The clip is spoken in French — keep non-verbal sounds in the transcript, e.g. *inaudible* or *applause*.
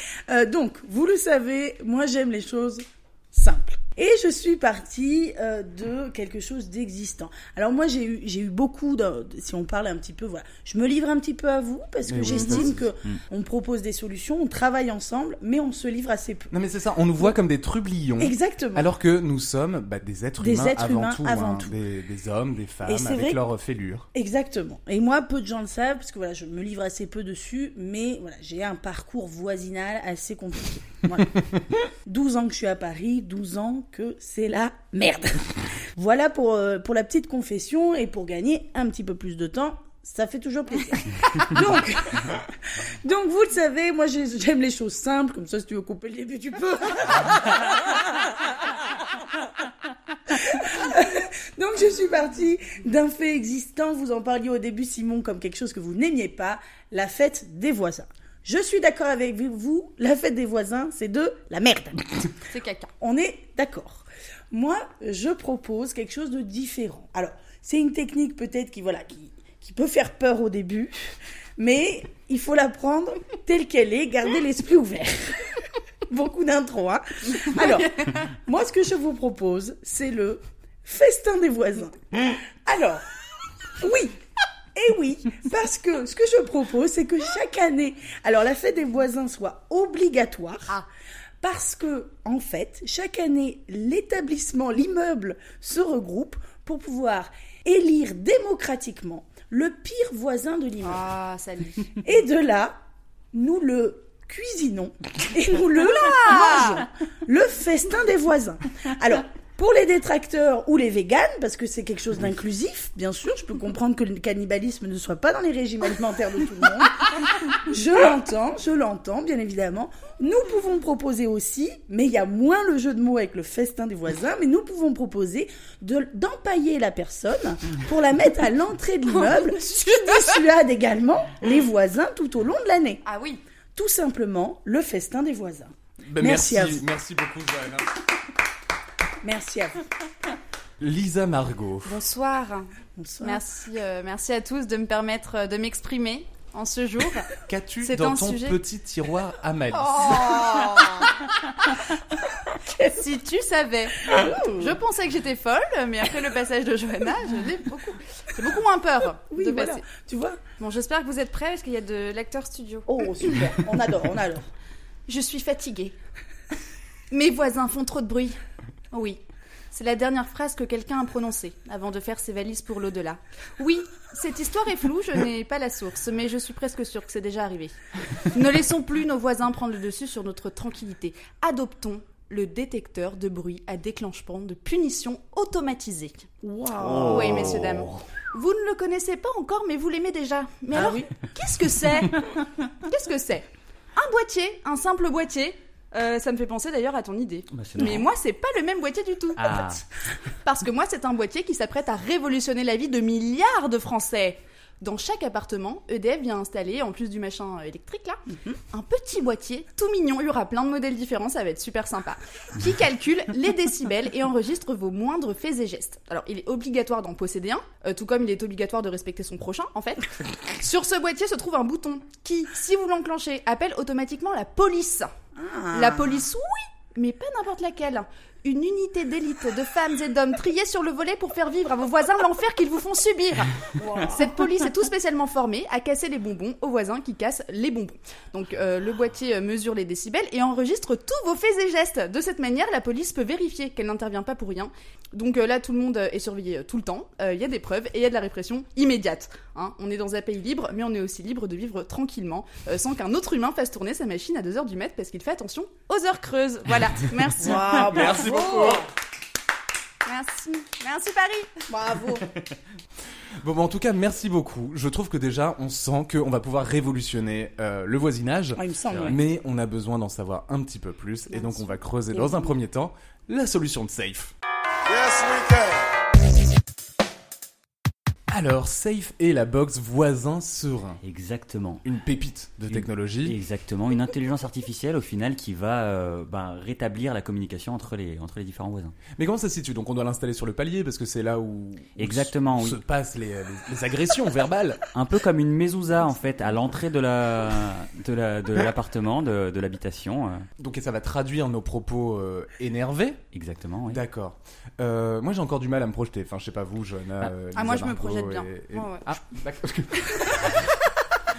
euh, donc, vous le savez, moi j'aime les choses simples. Et je suis partie euh, de quelque chose d'existant. Alors moi j'ai eu j'ai eu beaucoup de, de- si on parle un petit peu voilà, je me livre un petit peu à vous parce que Mais oui, j'estime vas-y. Mm. que on propose des solutions, on travaille ensemble, mais on se livre assez peu. Non, mais c'est ça, on nous voit comme des trublions. Exactement. Alors que nous sommes bah, des êtres Des humains êtres avant, humains tout, avant hein, tout. Des, des hommes, des femmes, Et c'est vrai avec que- leur fêlure. Exactement. Et moi, peu de gens le savent, parce que voilà, je me livre assez peu dessus, mais voilà, j'ai un parcours voisinal assez compliqué. Voilà. 12 ans que je suis à Paris, 12 ans que c'est la merde. *laughs* voilà pour, euh, pour la petite confession, et pour gagner un petit peu plus de temps, ça fait toujours plaisir. donc, *laughs* donc, vous le savez, moi j'ai- j'aime les choses simples, comme ça si tu veux couper le début, tu peux. Donc je suis partie d'un fait existant, vous en parliez au début Simon comme quelque chose que vous n'aimiez pas, la fête des voisins. Je suis d'accord avec vous, la fête des voisins, c'est de la merde. C'est caca. On est d'accord. Moi, je propose quelque chose de différent. Alors, c'est une technique peut-être qui voilà qui, qui peut faire peur au début, mais il faut la prendre telle qu'elle est, garder l'esprit *laughs* ouvert. *laughs* Beaucoup d'intro, hein. Alors, moi, ce que je vous propose, c'est le festin des voisins. Alors, oui. Et oui, parce que ce que je propose, c'est que chaque année, alors la fête des voisins soit obligatoire, parce que, en fait, chaque année, l'établissement, l'immeuble se regroupe pour pouvoir élire démocratiquement le pire voisin de l'immeuble. Ah, salut. Et de là, nous le cuisinons et nous le mangeons. Le festin des voisins. Alors, pour les détracteurs ou les véganes, parce que c'est quelque chose d'inclusif, bien sûr, je peux comprendre que le cannibalisme ne soit pas dans les régimes alimentaires de tout le monde. Je l'entends, je l'entends, bien évidemment. Nous pouvons proposer aussi, mais il y a moins le jeu de mots avec le festin des voisins, mais nous pouvons proposer de- d'empailler la personne pour la mettre à l'entrée de l'immeuble, ce qui dissuade également les voisins tout au long de l'année. Ah oui. Tout simplement, le festin des voisins. Bah, Merci à vous. Merci beaucoup, Johanna. Merci à vous. Lisa Margot. Bonsoir. Bonsoir. Merci, euh, merci à tous de me permettre euh, de m'exprimer en ce jour. Qu'as-tu C'est dans un ton sujet. petit tiroir à *laughs* malice Oh *laughs* Si tu savais. Je pensais que j'étais folle, mais après le passage de Johanna, je l'ai beaucoup. J'ai beaucoup moins peur Oui, de voilà. passer. Tu vois Bon, j'espère que vous êtes prêts parce qu'il y a de l'acteur studio. Oh, super. On adore, on adore. Je suis fatiguée. Mes voisins font trop de bruit. Oui. C'est la dernière phrase que quelqu'un a prononcée avant de faire ses valises pour l'au-delà. Oui, cette histoire est floue, je n'ai pas la source, mais je suis presque sûre que c'est déjà arrivé. Ne laissons plus nos voisins prendre le dessus sur notre tranquillité. Adoptons le détecteur de bruit à déclenchement de punition automatisée. Waouh. Oui, messieurs, dames. Vous ne le connaissez pas encore, mais vous l'aimez déjà. Mais alors, qu'est-ce que c'est Qu'est-ce que c'est Un boîtier, un simple boîtier. Euh, ça me fait penser d'ailleurs à ton idée. Bah, c'est mais marrant. moi, c'est pas le même boîtier du tout. Ah. Parce que moi, c'est un boîtier qui s'apprête à révolutionner la vie de milliards de Français. Dans chaque appartement, EDF vient installer, en plus du machin euh, électrique là, un petit boîtier tout mignon. Il y aura plein de modèles différents, ça va être super sympa. Qui calcule les décibels et enregistre vos moindres faits et gestes. Alors, il est obligatoire d'en posséder un, euh, tout comme il est obligatoire de respecter son prochain, en fait. Sur ce boîtier se trouve un bouton qui, si vous l'enclenchez, appelle automatiquement la police. La police, oui, mais pas n'importe laquelle. Une unité d'élite de femmes et d'hommes triés sur le volet pour faire vivre à vos voisins l'enfer qu'ils vous font subir. Cette police est tout spécialement formée à casser les bonbons aux voisins qui cassent les bonbons. Donc euh, le boîtier euh, mesure les décibels et enregistre tous vos faits et gestes. De cette manière, la police peut vérifier qu'elle n'intervient pas pour rien. Donc euh, là, tout le monde euh, est surveillé euh, tout le temps. Euh, Il y a des preuves et il y a de la répression immédiate. hein. On est dans un pays libre, mais on est aussi libre de vivre tranquillement, euh, sans qu'un autre humain fasse tourner sa machine à 2h du mat parce qu'il fait attention aux heures creuses. *laughs* Voilà, merci. Waouh, Merci beaucoup. Merci. Merci Paris. Bravo. Bon, bah, en tout cas, merci beaucoup. Je trouve que déjà, on sent qu'on va pouvoir révolutionner euh, le voisinage. Ah, il me semble. ouais. Mais on a besoin d'en savoir un petit peu plus. Et donc, on va creuser dans un premier temps la solution de Safe. Alors, Safe est la box voisin serein. Exactement. Une pépite de technologie. Exactement, une intelligence artificielle au final qui va euh, ben, rétablir la communication entre les, entre les différents voisins. Mais comment ça se situe Donc, on doit l'installer sur le palier parce que c'est là où, où Exactement, se, oui. se passent les, euh, les- les *laughs* agressions verbales. Un peu comme une mezouza en fait à l'entrée de la de la- de l'appartement, de, de l'habitation. euh. Donc, et ça va traduire nos propos euh, énervés. Exactement, oui. D'accord. Euh, moi, j'ai encore du mal à me projeter. Enfin, je sais pas vous, Johanna. Ah. euh, Ah, Lisa moi, je me Margot projette bien. et- et- Ouais, ouais. Ah, d'accord.